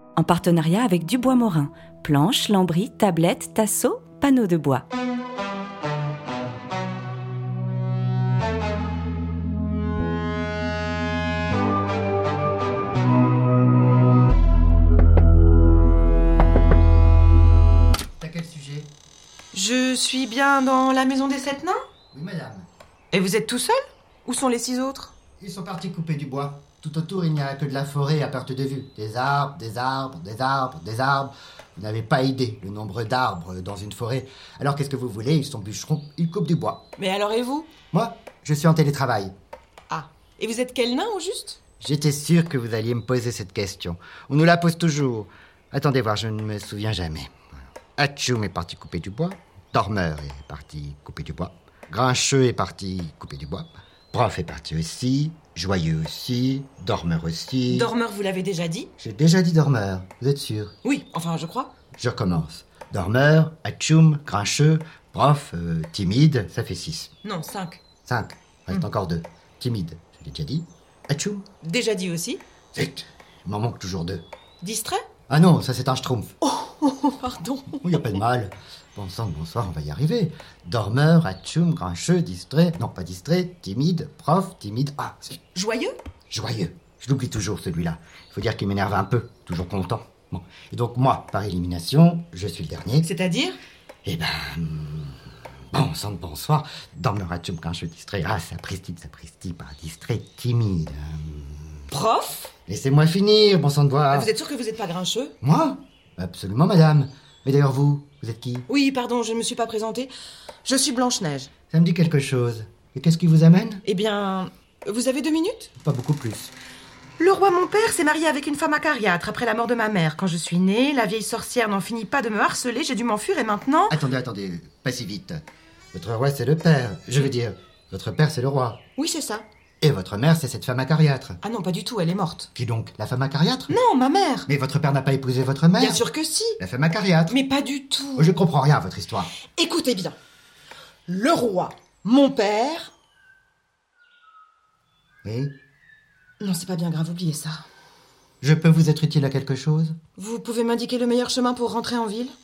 En partenariat avec Dubois Morin. Planche, lambris, tablette, tasseau, panneau de bois. À quel sujet Je suis bien dans la maison des sept nains Oui, madame. Et vous êtes tout seul Où sont les six autres Ils sont partis couper du bois. Tout autour, il n'y a que de la forêt à perte de vue. Des arbres, des arbres, des arbres, des arbres. Vous n'avez pas idée le nombre d'arbres dans une forêt. Alors qu'est-ce que vous voulez Ils sont bûcherons, ils coupent du bois. Mais alors et vous Moi, je suis en télétravail. Ah. Et vous êtes quel nain au juste J'étais sûr que vous alliez me poser cette question. On nous la pose toujours. Attendez voir, je ne me souviens jamais. Atchoum est parti couper du bois. Dormeur est parti couper du bois. Grincheux est parti couper du bois. Prof est parti aussi. Joyeux aussi. Dormeur aussi. Dormeur, vous l'avez déjà dit J'ai déjà dit dormeur, vous êtes sûr Oui, enfin je crois. Je recommence. Dormeur, atchoum, grincheux, prof, euh, timide, ça fait 6. Non, cinq. 5. Reste encore 2. Timide, je l'ai déjà dit. Atchoum, Déjà dit aussi. zut, il m'en manque toujours deux. Distrait Ah non, ça c'est un schtroumpf. Oh, Oh, pardon. il n'y a pas de mal. Bon sang, bonsoir, on va y arriver. Dormeur, atchoum, grincheux, distrait, non pas distrait, timide, prof, timide, ah, zut, Joyeux joyeux. Je l'oublie toujours celui-là. Il faut dire qu'il m'énerve un peu, toujours content. Bon. Et donc moi, par élimination, je suis le dernier. C'est-à-dire Eh ben. hum, Bon sang de bonsoir. Dormeras-tu quand je distrais Ah, sapristi, sapristi, par distrait, timide. Hum, Prof Laissez-moi finir, bon sang de voir. Ah, Vous êtes sûr que vous n'êtes pas grincheux Moi Absolument, madame. Mais d'ailleurs, vous, vous êtes qui Oui, pardon, je ne me suis pas présentée. Je suis Blanche-Neige. Ça me dit quelque chose. Et qu'est-ce qui vous amène Eh bien, vous avez deux minutes Pas beaucoup plus. Le roi mon père s'est marié avec une femme acariâtre après la mort de ma mère. Quand je suis née, la vieille sorcière n'en finit pas de me harceler, j'ai dû m'enfuir et maintenant... Attendez, attendez, pas si vite. Votre roi, c'est le père. Je veux dire, votre père, c'est le roi. Oui, c'est ça. Et votre mère, c'est cette femme acariâtre. Ah non, pas du tout, elle est morte. Qui donc La femme acariâtre Non, ma mère Mais votre père n'a pas épousé votre mère Bien sûr que si La femme acariâtre Oh, Mais pas du tout Je comprends rien à votre histoire. Écoutez bien. Le roi, mon père... Oui Non, c'est pas bien grave, oubliez ça. Je peux vous être utile à quelque chose Vous pouvez m'indiquer le meilleur chemin pour rentrer en ville